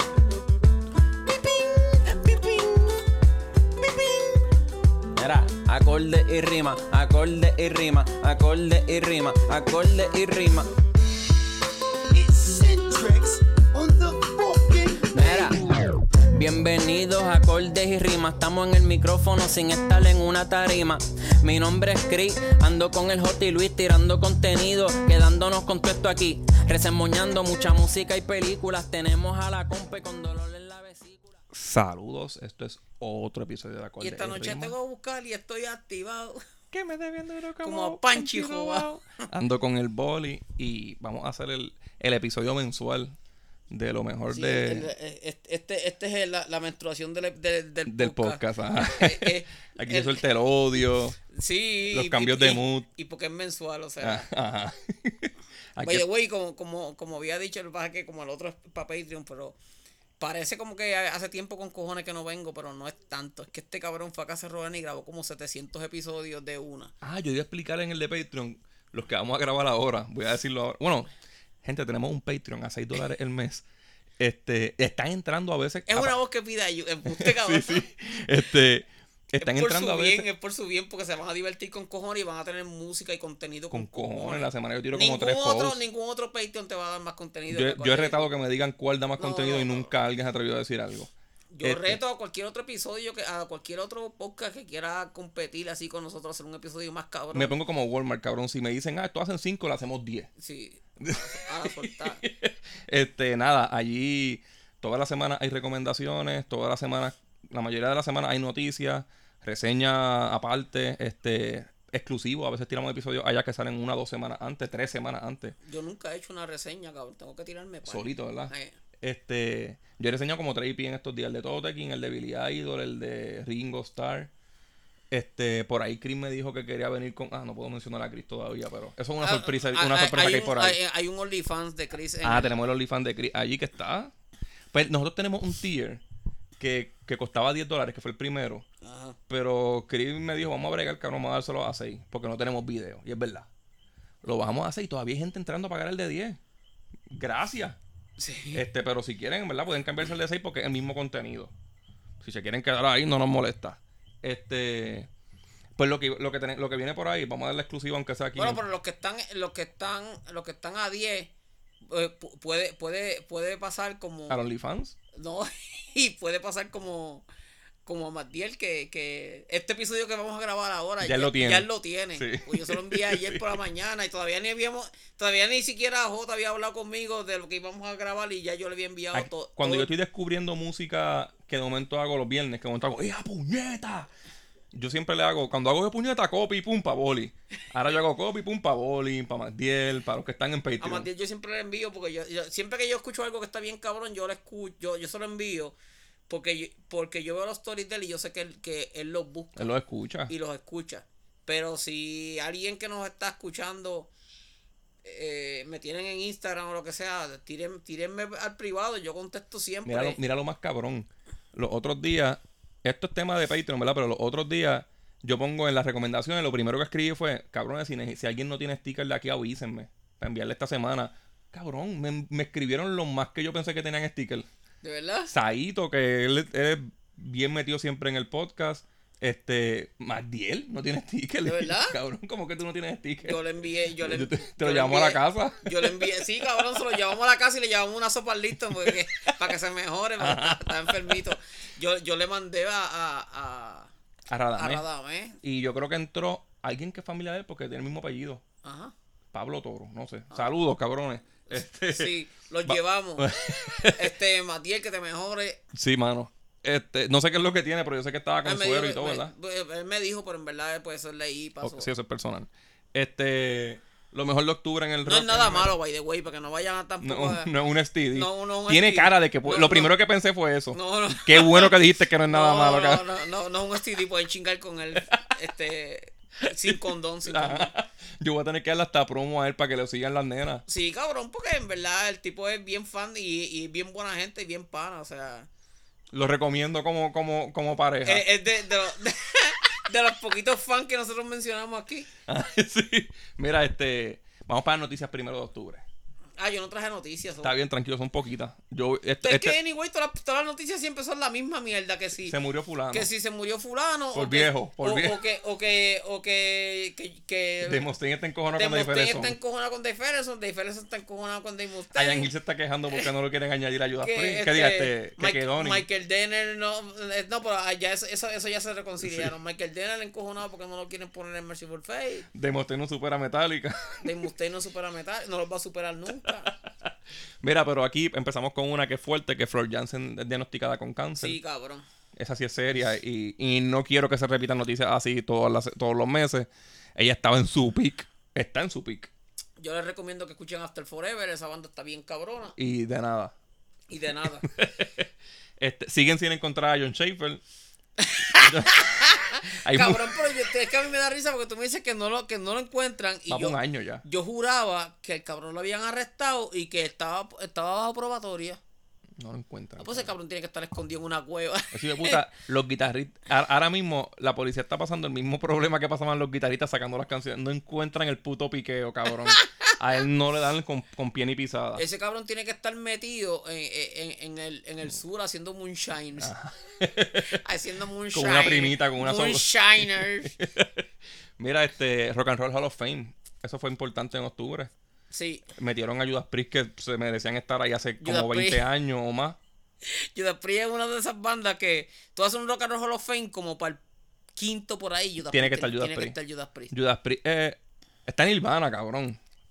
Mira, acorde y rima, acorde y rima, acorde y rima, acorde y rima. It's Centrix on the fucking Mira, bienvenidos a acordes y rimas. Estamos en el micrófono sin estar en una tarima. Mi nombre es Chris, ando con el J y Luis tirando contenido, quedándonos con todo esto aquí. Resemoñando mucha música y películas. Tenemos a la compa con dolor en la vesícula. Saludos, esto es otro episodio de la Y esta noche tengo que buscar y estoy activado. que me debiendo pero como, Como a Panchi Jobao. Ando con el boli y vamos a hacer el, el episodio mensual de lo mejor Sí, de, el- el- este, este es el- la, la menstruación del, del, del del podcast. ajá. Eh, eh, Aquí el- se suelta el odio. Sí. Los y- cambios de y- mood. Y porque es mensual, o sea. ah, Ajá. Aquí Oye, es- güey, como, como, como había dicho, el baje que como el otro es para Patreon, pero parece como que hace tiempo con cojones que no vengo, pero no es tanto. Es que este cabrón fue a casa de Rubén y grabó como 700 episodios de una. Ah, yo iba a explicar en el de Patreon los que vamos a grabar ahora. Voy a decirlo ahora. Bueno, gente, tenemos un Patreon a 6 dólares el mes. Este, están entrando a veces. Es a- una voz que pide ayuda. Este cabrón. Ah, Sí, sí. Este, están es por entrando a su veces. bien, es por su bien, porque se van a divertir con cojones y van a tener música y contenido Con con, cojones, la semana yo tiro como eh, Ningún tres otro, posts. ningún otro Patreon te va a dar más Yo, contenido. que yo he cualquier- retado que me digan cuál da más No, contenido y no, no. nunca alguien se ha atrevido a decir algo. Yo Este. reto a cualquier otro episodio, que, a cualquier otro podcast que quiera competir así con nosotros, hacer un episodio más cabrón. Me pongo como Walmart, cabrón. Si me dicen, ah, esto hacen cinco, lo hacemos 10. Sí. Ah, pues A la soltada. Este, nada, allí todas las semanas hay recomendaciones, todas las semanas, la mayoría de las semanas hay noticias, reseñas aparte, este, exclusivo, a veces tiramos episodios allá que salen una, dos semanas antes, tres semanas antes, Yo nunca he hecho una reseña, cabrón. Tengo que tirarme para. solito, ¿verdad? Eh, Este, yo he reseñado como tres IP en estos días, el de Totekin, el de Billy Idol, el de Ringo Starr. Este, por ahí Chris me dijo que quería venir con. Ah, no puedo mencionar a Chris todavía, pero eso es una ah, sorpresa, ah, una ah, sorpresa hay que hay un- por ahí. Hay, hay un OnlyFans de Chris. en- Ah, tenemos el OnlyFans de Chris allí que está. Pues nosotros tenemos un tier que, que costaba 10 dólares, que fue el primero. Ajá. Pero Chris me dijo, vamos a bregar, cabrón, vamos a dárselo a 6, porque no tenemos video. Y es verdad. Lo bajamos a 6 todavía hay gente entrando a pagar el de 10. Gracias. Sí. Este, pero si quieren, en verdad, pueden cambiarse el de 6 porque es el mismo contenido. Si se quieren quedar ahí, no nos molesta. Este. Pues lo que, lo que, ten- lo que viene por ahí, vamos a dar la exclusiva, aunque sea aquí. Bueno, pero los que están, los que están, los que están a 10, eh, pu- puede, puede, puede pasar como. A los OnlyFans. No, y puede pasar como. Como a Matiel, que, que este episodio que vamos a grabar ahora Ya él lo tiene. Ya él lo tiene. Sí. Pues yo se lo envié ayer por la mañana y todavía ni habíamos, todavía ni siquiera J había hablado conmigo de lo que íbamos a grabar y ya yo le había enviado Ay, todo. Cuando yo todo- estoy descubriendo música que de momento hago los viernes, que de momento hago, ¡Ea, puñeta! Yo siempre le hago, cuando hago de puñeta, copy, pum, pa' boli. Ahora yo hago copy, pum, pa' boli, pa' Magdiel, para los que están en A Patreon. Matías yo siempre le envío porque yo, yo- siempre que yo escucho algo que está bien cabrón, yo le escucho, yo, yo se lo envío porque yo, porque yo veo los stories de él y yo sé que él, que él los busca Él los escucha. y los escucha. Pero si alguien que nos está escuchando eh, me tienen en Instagram o lo que sea, tiren, tírenme al privado, yo contesto siempre. Mira lo, mira lo más cabrón. Los otros días, esto es tema de Patreon, ¿verdad? Pero los otros días, yo pongo en las recomendaciones, lo primero que escribí fue, cabrones, si, ne- si alguien no tiene sticker de aquí, avísenme. Para enviarle esta semana. Cabrón, me, me escribieron los más que yo pensé que tenían sticker. De verdad. Saito, que él, él es bien metido siempre en el podcast. Este, Magdiel no tiene sticker. ¿De verdad? Cabrón, ¿cómo que tú no tienes sticker? Yo le envié, yo le Yo te, te lo yo le llamo a la envié- casa. Yo le envié, sí, cabrón, se lo llevamos a la casa y le llevamos una sopa al listo porque, para que se mejore, porque está, está enfermito. Yo, yo le mandé a, a, a, A a Radamés. Radamés. Y yo creo que entró alguien que es familia de él porque tiene el mismo apellido. Ajá. Pablo Toro, no Ah. sé. Saludos, cabrones. Este, Sí, los llevamos. Este, Matiel, que te mejore. sí, mano. Este, no sé qué es lo que tiene, pero yo sé que estaba con Él Ah, me, suero dijo- y todo, me- pues, ¿verdad? él me dijo, pero en verdad, pues eso leí, pasó. Ok, sí, eso es personal. Este, lo mejor de octubre en el no rock es nada en- malo, by the way, para que no vayan a tampoco. No, a- no es un STD. No, no es un Tiene STD. cara de que. pu- No, lo no. primero que pensé fue eso. No, no. Qué bueno que dijiste que no es nada no, malo. no, cabrón. no, no, no, no es un STD, pueden chingar con él. Este, sin condón, sin condón. Ajá. Yo voy a tener que darle hasta promo a él para que lo sigan las nenas. Sí, cabrón, porque en verdad el tipo es bien fan y, y bien buena gente y bien pana, o sea. eh, Lo recomiendo como, como, como pareja. Es, es de, de, los- de los poquitos fans que nosotros mencionamos aquí. Sí. Mira, este. Vamos para las noticias primero de octubre. Ah, yo no traje noticias. Está so. bien, tranquilo, son poquitas. Yo, esto- Es este- que, anyway, todas las, todas las noticias siempre son la misma mierda que si. se murió fulano. que si se murió fulano. Por o que- viejo, por o, viejo. O que, o que, o que, que, que Demostín está encojonado con Dave Mustaine diferencia. está encojonado con Dave Ferguson, Dave Ferguson está encojonado con Dave Mustaine. Ayan Gil se está quejando porque no lo quieren añadir ayuda que, free. Que este, diga este, que Mike- quedó ni- Michael Denner no, eh, no pero ah, ya eso, eso, eso ya se reconciliaron. Michael Denner encojonado porque no lo quieren poner en Merciful Fate. Demostín no supera a Metallica. Dave Mustaine no supera a Metal, no los va a superar nunca. Mira, pero aquí empezamos con una que es fuerte, que Flor Jansen es diagnosticada con cáncer. Sí, cabrón. Esa sí es seria y, y no quiero que se repitan noticias así todas las- todos los meses. Ella estaba en su pick. Está en su pick. Yo les recomiendo que escuchen After Forever, esa banda está bien cabrona. Y de nada. Y de nada. Este, siguen sin encontrar a John Schaefer. Hay mu- cabrón, pero yo- es que a mí me da risa porque tú me dices que no lo, que no lo encuentran. Y va por yo, un año ya. yo juraba que el cabrón lo habían arrestado y que estaba, estaba bajo probatoria. No lo encuentran. Pues Ah, Pues el cabrón tiene que estar escondido en una cueva. Así de puta, los guitarristas. a- Ahora mismo la policía está pasando el mismo problema que pasaban los guitarristas sacando las canciones. No encuentran el puto piqueo, cabrón. A él no le dan con, con pie ni pisada. Ese cabrón tiene que estar metido en, en- en el, en el sur haciendo moonshines. haciendo moonshine. Ah. una primita, con una sola- Moonshiners. Mira, este Rock and Roll Hall of Fame. Eso fue importante en octubre. Sí. Metieron a Judas Priest que se merecían estar ahí hace como Judas 20 Priest. años o más. Judas Priest es una de esas bandas que tú haces un rock and roll Hall of fame como para el quinto por ahí. Judas Tiene que Priest estar Judas tiene Priest. que estar Judas Priest. Judas Priest eh, está en Nirvana, cabrón.